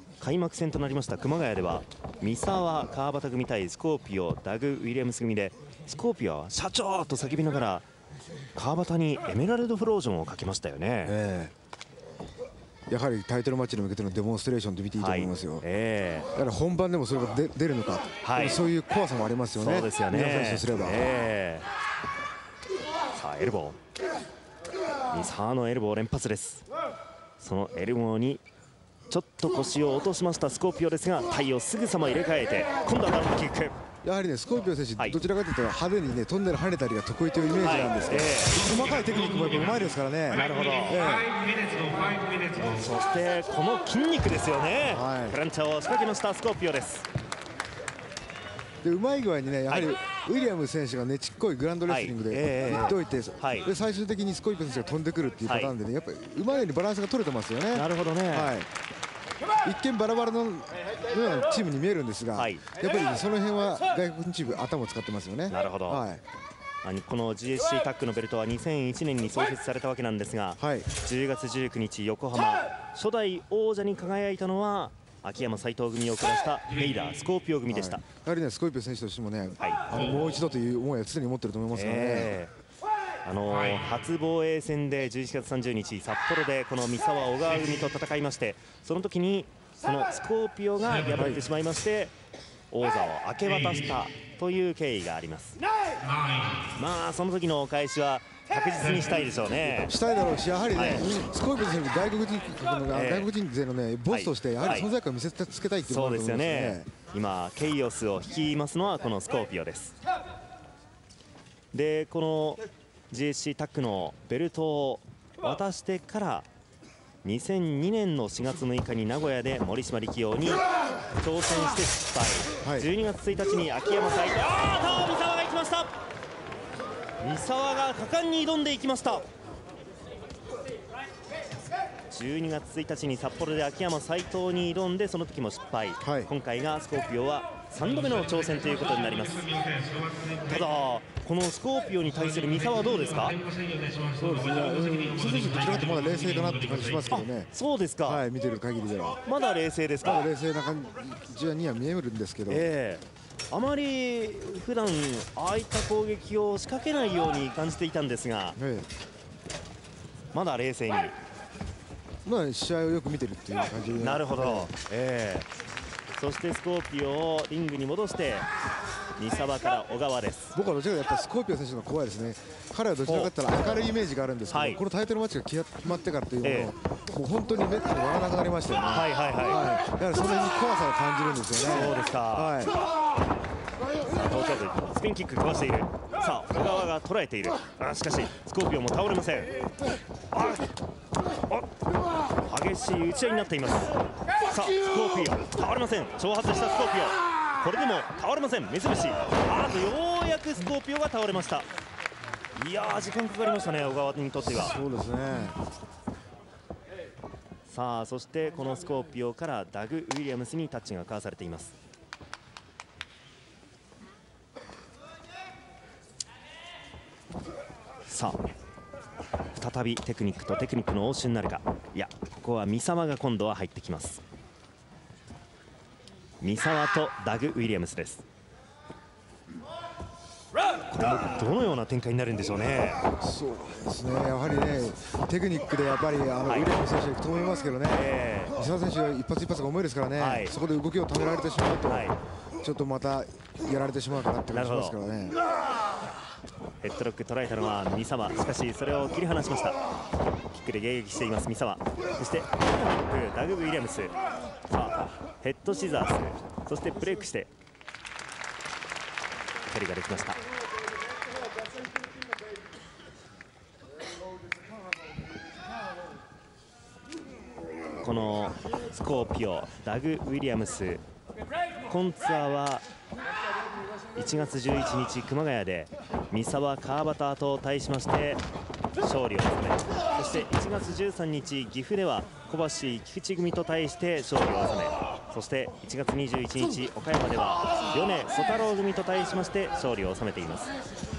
開幕戦となりました熊谷では三沢川端組対スコーピオダグ・ウィリアムス組でスコーピオは社長と叫びながら川端にエメラルドフロージョンをかけましたよね。ええやはりタイトルマッチに向けてのデモンストレーションと見ていいと思いますよ。はいえだから本番でもそれが出出るのか、はいそういう怖さもありますえよね。そうですよね。三沢選手とすれば。ええさあエルボー。三沢のエルボー連発です。そのエルボーにちょっと腰を落としました。スコーピオですが体をすぐさま入れ替えて今度はダウンキック。やはりねスコーピオ選手、はい。どちらかというと派手にねトンネル跳ねたりが得意というイメージなんですけど、はいえ。細かいテクニックもやっぱうまいですからね。なるほど。え5 minutes の5 minutes のそしてこの筋肉ですよね、はい。クランチャーを仕掛けましたスコーピオです。でうまい具合にねやはり、はいウィリアム選手がねちっこいグラウンドレスリングで打っておいて、はい。で最終的にスコーピオ選手が飛んでくるっていうパターンでね、やっぱりうまいようにバランスが取れてますよね。なるほどね、はい、一見バラバラのようなチームに見えるんですが、はい。やっぱり、ね、その辺は外国チーム頭を使ってますよね。なるほど。はい。この GSC タッグのベルトは2001年に創設されたわけなんですが、はい。10月19日横浜。初代王者に輝いたのは秋山斉藤組を下したレイダースコーピオ組でした、はい。やはりねスコーピオ選手としてもね、はい。あのもう一度という思いは常に持ってると思いますからね。ええ。あのー初防衛戦で11月30日札幌でこの三沢小川組と戦いましてその時にそのスコーピオが敗れてしまいまして王座を明け渡したという経緯があります。まあその時のお返しは確実にしたいでしょうね。したいだろうし、やはりね、はい。スコーピオ選手、外国人、このええ外国人勢のね、ボスとして、やはり存在感を見せつけたいっていうそうですよね。今ケイオスを率いますのはこのスコーピオです。でこの GSC タックのベルトを渡してから2002年の4月6日に名古屋で森島力王に挑戦して失敗、はい。12月1日に秋山斉藤あーっと三沢が行きました三沢が果敢に挑んでいきました。12月1日に札幌で秋山斉藤に挑んでその時も失敗、はい。今回がスコーピオは3度目の挑戦ということになります。ただこのスコーピオに対する三沢はどうですか？そうですね、うん、須選手、どちらかまだ冷静かなって感じしますけどね、そうですか、はい、見てる限りでは、まだ冷静ですか？まだ冷静な感じには見えるんですけど、ええあまり普段ああいった攻撃を仕掛けないように感じていたんですがえまだ冷静に。えまあ、試合をよく見てるっていう感じで。なるほど、ええそしてスコーピオをリングに戻して三沢から小川です。僕はどちらかというとやっぱスコーピオ選手の怖いですね、彼はどちらかというと明るいイメージがあるんですけど、はい。このタイトルマッチが決まってからというもの、えもう本当にメットで割らなくなりましたよね、はいはいはい、はい、やはりその辺に怖さを感じるんですよね。そうですか。はい、さあ東京軍スピンキックかわしている。さあ小川が捉えている。あしかしスコーピオも倒れません。ああ激しい打ち合いになっていますさあスコーピオ倒れません。挑発したスコーピオこれでも倒れません。目印。ああとようやくスコーピオが倒れました。いやー時間かかりましたね小川にとっては。そうですね。さあそしてこのスコーピオからダグ・ウィリアムスにタッチが交わされています。さあ再びテクニックとテクニックの応酬になるか。いやここは三沢が今度は入ってきます三沢とダグ・ウィリアムスです。ここれもどのような展開になるんでしょうね。そうですね。やはりねテクニックでやっぱりあの、はい。ウィリアム選手止めますけどね、え西田選手は一発一発が重いですからね、はい。そこで動きを止められてしまうと、はい。ちょっとまたやられてしまうかなって感じしますからね。ヘッドロック捉えたのは三沢。しかしそれを切り離しました。キックで迎撃しています三沢。そしてダグ・ウィリアムスさあヘッドシザースそしてブレイクして距離ができました。このスコーピオダグ・ウィリアムス。今ツアーは1月11日熊谷で三沢川端と対しまして勝利を収めそして1月13日岐阜では小橋菊池組と対して勝利を収め。そして1月21日岡山では米曽太郎組と対しまして勝利を収めています。